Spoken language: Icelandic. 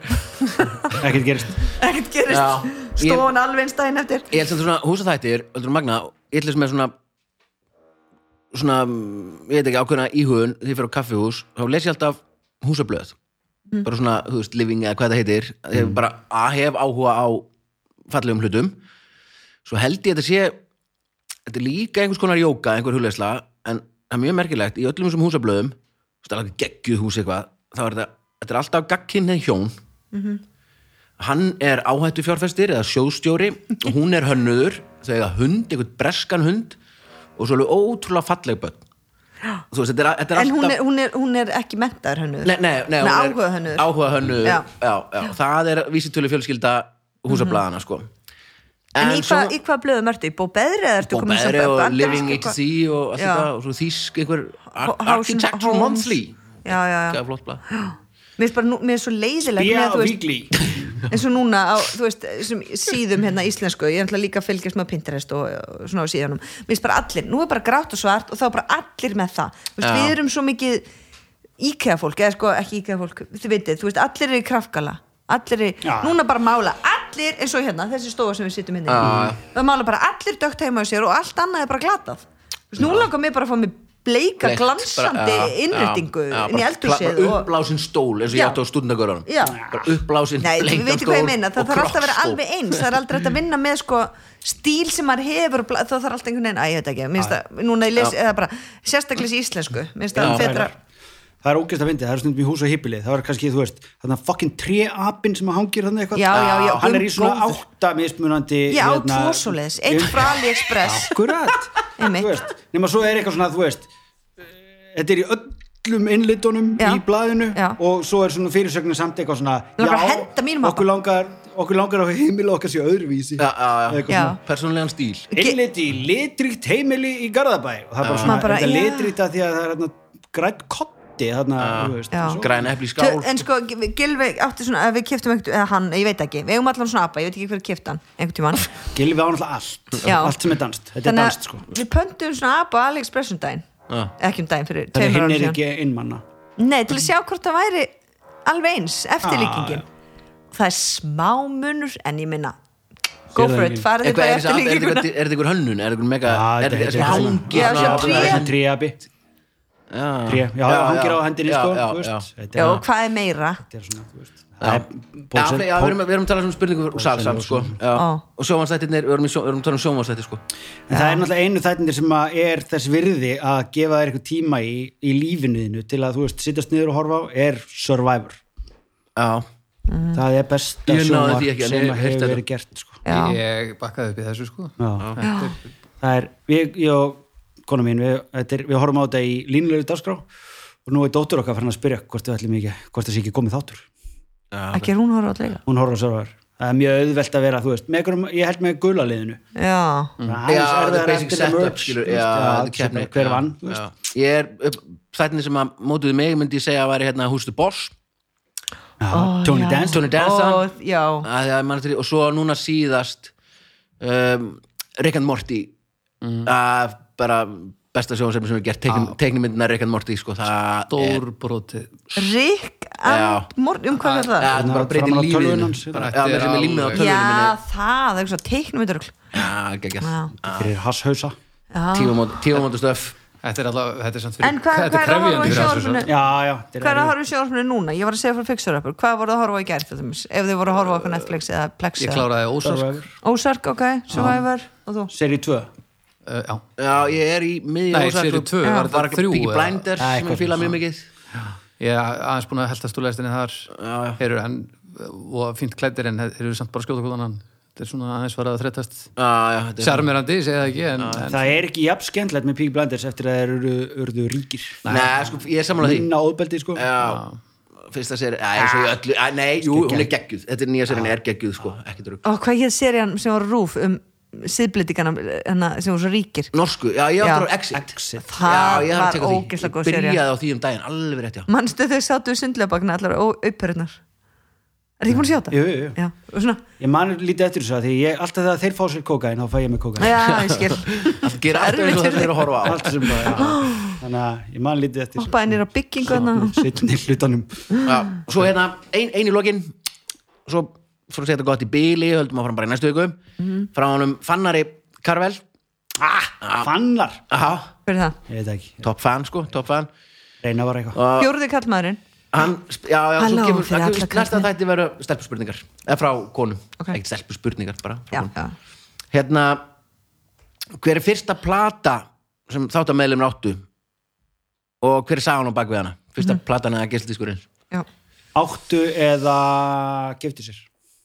ekkert gerist ekkert gerist, Já. Ég- stofan alveg einn stæðin eftir Ég held sem svona húsaþættir, öldur magna ég held sem er svona svona, mm, ég veit ekki ákveðna íhugun því ég fer á kaffihús, þá les ég alltaf húsablöð bara svona, þú veist, living eða hvað það heitir ég hef bara að hef áhuga á fallegum hlutum svo held ég að þetta sé þetta er líka einhvers konar jóka, einhver hugleisla en það er mjög merkilegt, í öllum þessum húsablöðum þú veist, alveg geggjuð hús eitthvað þá er þetta, þetta er alltaf gagkinnið hjón Mhm. hann er áhættu fjárfestir eða sjóðstjóri og hún er hönnuður, þau eiga hund einhvern breskan hund og svo alveg ótrúlega falleg bönn þú veist, þetta er, þetta er en alltaf hún er, hún, er, hún er ekki mentaður hönnuður Nei, nei, nei, hún er- áhuga hönnuður Áhuga hönnuður, já. Já. Já, Það er vísitölu fjölskylda húsablaðana, sko en, í, hva, í hvað blöðum ertu? Í Bóbeðri eða ertu komin í Bóbeðri og bandarísk Living eitthvað? HC og allt Já. þetta og svo þýsk einhver Ar- Ho- House and Architectural Homes. Monthly já, já, já. Gæði flott blað Mér er, bara, nú- mér er svo leiðileg Já, með, þú veist, víkli eins og núna á, þú veist, sem síðum hérna íslensku ég er náttúrulega líka að fylgjast með Pinterest og, og svona á síðanum, mér finnst bara allir nú er bara grátt og svart og þá er bara allir með það þú veist, Já. við erum svo mikið IKEA fólk, eða sko ekki IKEA fólk þið veitir, þú veist, allir eru í kraftgala allir eru, Já. núna bara mála allir eins og hérna, þessi stofa sem við sittum hérna Já. í. það mála bara allir dögt heima á sér og allt annað er bara glatað Þú veist, nú langar mér bara að fá mig bleika glansandi innrýtingu inn í eldhúsið Bara og- uppblásin stól eins og ég Já. átti á stúdendagörðunum Já. Bara uppblásin Nei, við bleikan veitum hvað ég stól meina, það og þarf alltaf að vera kroppstól. alveg eins það er aldrei hægt að vinna með sko stíl sem maður hefur, og bla- þá þarf alltaf einhvern veginn, að ég veit ekki, minnst að, núna ég les eða bara, sérstaklega í íslensku, minnst að Já. betra, Það er ógæst að fyndi, það er stundum í hús og hýpili Það er kannski, þú veist, þannig að fucking treapin sem að hangir þannig eitthvað Já, já, já, um Hann er í svona góður. átta mismunandi hérna, um- Ég á tvo svoleiðis, einn frá AliExpress. Akkurat, Einmitt. þú veist Nefna svo er eitthvað svona, þú veist eh, Þetta er í öllum innlitunum Já. í blaðinu Já. Og svo er svona fyrirsögnin samt eitthvað svona Langar að henda mínum á okkur langar, okkur langar að heimil okkar sé öðruvísi Já, já, Eitthvað já Já. svona. Persónlegan stíl Innlit í litrikt heimili í Garðabæ Og það er bara svona, Maður Ah. bara, þetta já. litrikt að því að það er grætt kotti Þarna, þú veist, Já. svo- Græna epli í skál Tö- en sko, Gilvi átti svona, að við kiftum einhvern, eða hann, ég veit ekki, við eigum allan svona apa, ég veit ekki hver kift hann, einhvern tímann Gilvi á náttúrulega allt, Já. allt sem er danst Þetta er þannig danst sko að við pöntum svona apa á AliExpress um daginn, Já. ekki um daginn fyrir Þannig tveimur hinn árum er síðan. ekki einmanna Nei, til að sjá hvort það væri alveg eins, eftirlíkingin Það er smá munur en ég minna, go Sér það for it ekki. farið Eitthvað, bara Er þetta- er þetta eftirlíkinguna einhver- er þetta einhver hönnun? Er þetta einhver mega Já, Er þetta- þetta sem þetta er svona- hangi Já, svona svona- tré. Það er sem tríabi Já. Tré, já, Já, hangir já, á hendinni já, sko já, þú veist. já. Þetta Já, er og hvað er meira? þetta er svona, þú veist Já, Það er já, Paul- já, við erum, við erum að tala um spurningu og salsamt sko já. Ó. og sjómanstættirnir, við erum, í sjó, við erum að tala um sjómanstættir sko En það er náttúrulega einu þættindir sem að er þess virði að gefa þér eitthvað tíma í, í lífinuðinu til að þú veist, sittast niður og horfa á er Survivor. já, Mm. Það er besta Ég náði sjónvarp því ekki, en sem ég hef að heyrt hefur þetta. verið gert sko. Já, ég bakkaði upp í þessu sko Já. Þetta er- það er, við, ég og kona mín við, þetta er, við horfum á þetta í línulegu dagskrá og nú er dóttur okkar farin að spyrja hvort við ætlum ekki, hvort það sé ekki komið þáttur ekki er hún horfa allega hún horfður sörfar, það er mjög auðvelt að vera þú veist, með einhverjum, ég held með gula liðinu Já, Mm. Mm. já þetta er basic setup skilur, já, þetta er keppni hver Já, vann, já. þú veist ég er, upp- þættirnir sem að mótuðu mig myndi ég segja að væri hérna Who's the Boss Já, Ó, Tony já. Dance, Tony Danza Ó, já, að, að mann, og svo núna síðast um, Rick and Morty að bara besta sjónsefni sem er gert teiknumyndina Rick and Morty sko, það er stórbrotið Rick and Morty, um hvað er Já, það? þetta bara breytir Framan á lífið tölvunni þínu. hans, Bara- þetta já, er með sem er límið á alveg- tölvunni Já, minni. það, það er svona teiknumyndurugl já, geggjað Já. fyrir hasshausa tífamóta stöf Þetta er allavega, þetta er samt fyrir En hvað- þetta hvað er að horfa í krefjandi fyrir þessu, sjónvarpinu? sko. já, já, þetta Hvað er að erfitt. horfa í sjónvarpinu núna? Ég var að segja fyrir fixur-uppur Hvað voru að horfa í gært? Ef þið voru að horfa okkur Netflix eða Plex Ég eða kláraði ósark Survivor. Ósark, ok, Survivor og þú? Seríu 2 Uh, já. Já, ég er í miðjum Nei, seríu 2, Já. var Bara þetta þrjú? Peaky eða? Blinders Já, sem eitthvað ég fíla svona. mjög mikið Ég er aðeins búin að heldast úr lestinni þar já. Eru enn og fínt klættir en þeir eru samt bara að skjóta hvort annan Þetta er svona aðeins var að þreytast Já, já, þetta er Sjarmerandi, segja það ekki en, en, það er ekki jafn skemmtilegt með Peaky Blinders eftir að þeir eru urðu ríkir Nei, sko, ég er samanlega því minna óðbeldi sko Já, fyrsta séri Æ, svo ég öllu Æ, nei, jú, hún er geggjuð Þetta er nýja sérin, er geggjuð, sko Ekki drugg og hvað hér serían sem var á rúf um síðblendingana hana, sem voru svo ríkir Norsku, já, ég Já. áttur á Exit Exit. Já, það ég þarf að var teka á því ógeðslega góð Ég serían Byrjaði á því um daginn, alveg rétt, já mannstu þau sátu við sundlefabakna allar og upphörunar er þið ekki búin að sjá það? Jú, jú, jú. Já, og svona, Ég man lítið eftir þessu að því ég, alltaf þegar þeir fá sér kókain þá fæ ég mig kókain já, ég skil Það gerir alltaf eins og þetta er að horfa á Allt sem bara, já. Þannig að ég man lítið eftir hoppaði nýra byggingu þarna. Sittin í hlutanum Já, Svo hérna, ein, ein í lokin Svo, svo segja þetta gott í bíli Höldum áfram bara í næstu viku Mhm. Frá honum Fannari Karvel ah, Fannar Aha, Hver er það? Ég veit ekki, topp fan, sko, topp fan reyna var eitthvað Fjórði kallmaðurinn hann, sp- já, já, Halló, svo kemur fyrir að- alla næsta karlmenn. þætti verður stelpuspurningar eða frá konum, Ok. ekkert stelpuspurningar bara frá já, konum. já. hérna hver er fyrsta plata sem þáttameðlum ráttu og hver er sagan á bak við hana fyrsta Mhm. platan eða gæstdískurinn já. Áttu eða gefti sér